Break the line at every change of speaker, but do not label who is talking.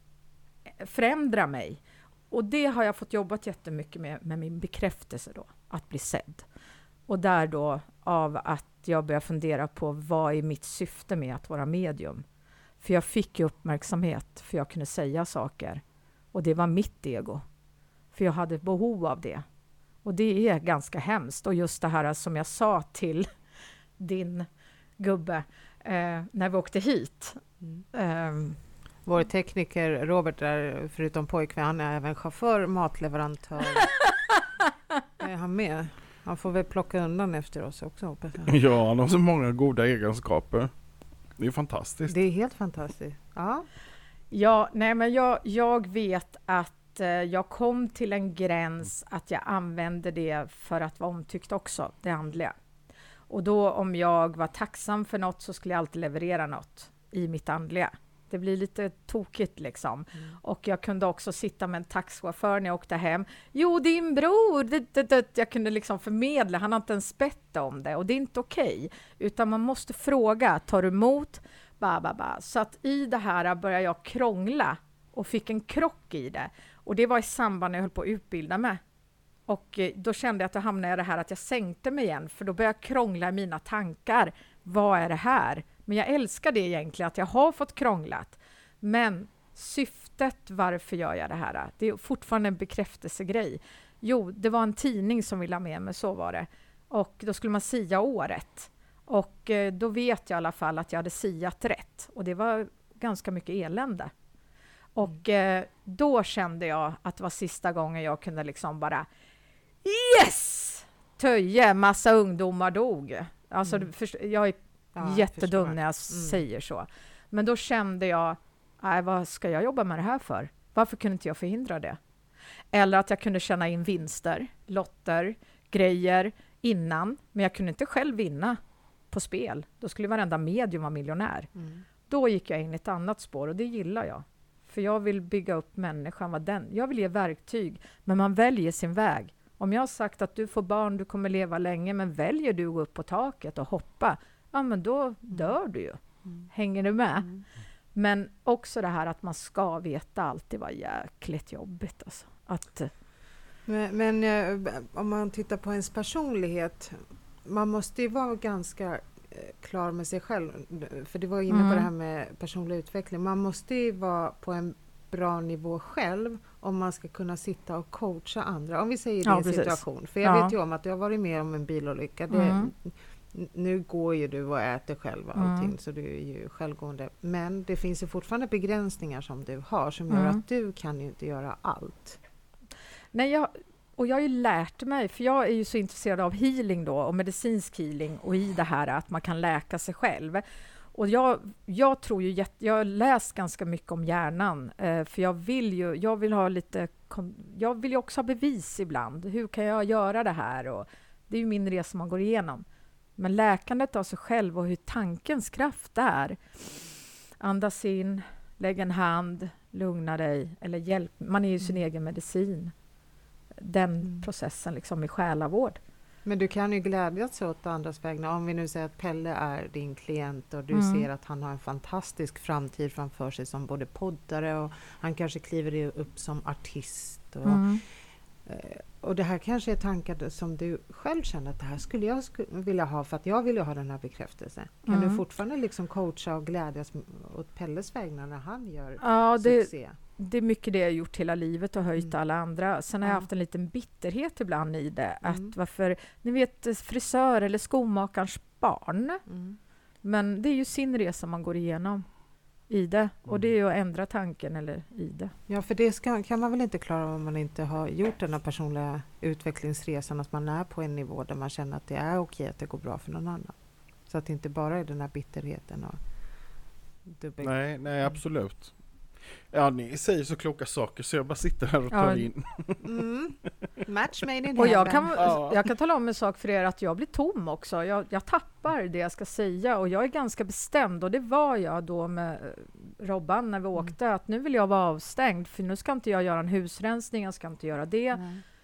Förändra mig. Och det har jag fått jobbat jättemycket med, med min bekräftelse då, att bli sedd. Och där då av att jag börjar fundera på vad är mitt syfte med att vara medium? För jag fick uppmärksamhet, för jag kunde säga saker. Och det var mitt ego. För jag hade behov av det. Och det är ganska hemskt. Och just det här som jag sa till din gubbe eh, när vi åkte hit.
Mm.
Ehm,
Vår tekniker Robert där, förutom pojkvän, han är även chaufför, matleverantör. är han med? Han får väl plocka undan efter oss också hoppas jag.
Ja, han har så många goda egenskaper. Det är fantastiskt.
Det är helt fantastiskt. Ja.
Ja, nej men jag, jag vet att eh, jag kom till en gräns att jag använde det för att vara omtyckt också, det andliga. Och då om jag var tacksam för något så skulle jag alltid leverera något i mitt andliga. Det blir lite tokigt liksom. Och jag kunde också sitta med en taxichaufför när jag åkte hem. Jo, din bror! Det, det, det. Jag kunde liksom förmedla, han har inte ens bett om det och det är inte okej. Utan man måste fråga, tar du emot? Ba, ba, ba. Så att i det här började jag krångla och fick en krock i det. Och det var i samband när jag höll på att utbilda mig. Och eh, då kände jag att jag hamnade i det här att jag sänkte mig igen, för då började jag krångla i mina tankar. Vad är det här? Men jag älskar det egentligen, att jag har fått krånglat. Men syftet, varför gör jag det här? Det är fortfarande en bekräftelsegrej. Jo, det var en tidning som ville ha med mig, så var det. Och då skulle man sia året. Och eh, då vet jag i alla fall att jag hade siat rätt. Och det var ganska mycket elände. Och eh, då kände jag att det var sista gången jag kunde liksom bara Yes! Töje, massa ungdomar dog. Alltså,
Mm.
jag är
Ja, jag
jättedum
förstår.
när jag
Mm.
säger så. Men då kände jag, nej, vad ska jag jobba med det här för? Varför kunde inte jag förhindra det? Eller att jag kunde tjäna in vinster, lotter, grejer innan, men jag kunde inte själv vinna på spel. Då skulle varenda medium vara miljonär.
Mm.
Då gick jag in i ett annat spår och det gillar jag. För jag vill bygga upp människan, vad den. Jag vill ge verktyg, men man väljer sin väg. Om jag har sagt att du får barn, du kommer leva länge, men väljer du att gå upp på taket och hoppa, ja men då dör du ju.
Mm.
Hänger du med?
Mm.
Men också det här att man ska veta allt, det var jäkligt jobbigt alltså. Att,
Men, men eh, om man tittar på ens personlighet, man måste ju vara ganska eh, klar med sig själv. För du var inne på
Mm.
det här med personlig utveckling. Man måste ju vara på en bra nivå själv om man ska kunna sitta och coacha andra. Om vi säger
Ja,
din
precis.
situation. För jag
Ja.
vet ju om att du har varit med om en bilolycka. Det,
Mm.
Nu går ju du och äter själv och
Mm.
allting så du är ju självgående. Men det finns ju fortfarande begränsningar som du har som gör
Mm.
att du kan ju inte göra allt.
nej, jag, och jag har ju lärt mig, för jag är ju så intresserad av healing då, och medicinsk healing, och i det här att man kan läka sig själv. Och jag, jag tror ju, jätte, jag har läst ganska mycket om hjärnan, eh, för jag vill ju, jag vill ha lite, jag vill ju också ha bevis ibland. Hur kan jag göra det här? Och det är ju min resa man går igenom. Men läkandet av sig själv och hur tankens kraft är. Andas in, lägg en hand, lugna dig, eller hjälp. Man är ju sin
Mm.
egen medicin. Den
Mm.
processen liksom i själavård.
Men du kan ju glädjas åt andras vägnar. Om vi nu säger att Pelle är din klient och du
Mm.
ser att han har en fantastisk framtid framför sig som både poddare och han kanske kliver upp som artist. Och,
Mm.
Eh, och det här kanske är tankar som du själv känner att det här skulle jag sku- vilja ha för att jag vill ju ha den här bekräftelsen. Kan
Mm.
du fortfarande liksom coacha och glädjas åt Pelles vägnar när han gör
Ja, det,
succé?
det är mycket det jag gjort hela livet och höjt
Mm.
alla andra. Sen har jag
Ja.
haft en liten bitterhet ibland i det.
Mm.
Att varför, ni vet frisör eller skomakarens barn.
Mm.
Men det är ju sin resa man går igenom i det. Och det är ju att ändra tanken eller i det.
Ja, för det ska, kan man väl inte klara om man inte har gjort den här personliga utvecklingsresan, att man är på en nivå där man känner att det är okej att det går bra för någon annan. Så att det inte bara är den här bitterheten och dubbel...
Nej, nej absolut. Ja, ni säger så kloka saker så jag bara sitter här och tar
Ja.
in.
Mm. Match made in
Och jag
heaven.
kan,
Ja.
jag kan tala om en sak för er, att jag blir tom också. Jag, jag tappar det jag ska säga och jag är ganska bestämd och det var jag då med eh, Robban när vi
Mm.
åkte, att nu vill jag vara avstängd för nu ska inte jag göra en husrensning, jag ska inte göra det.
Nej.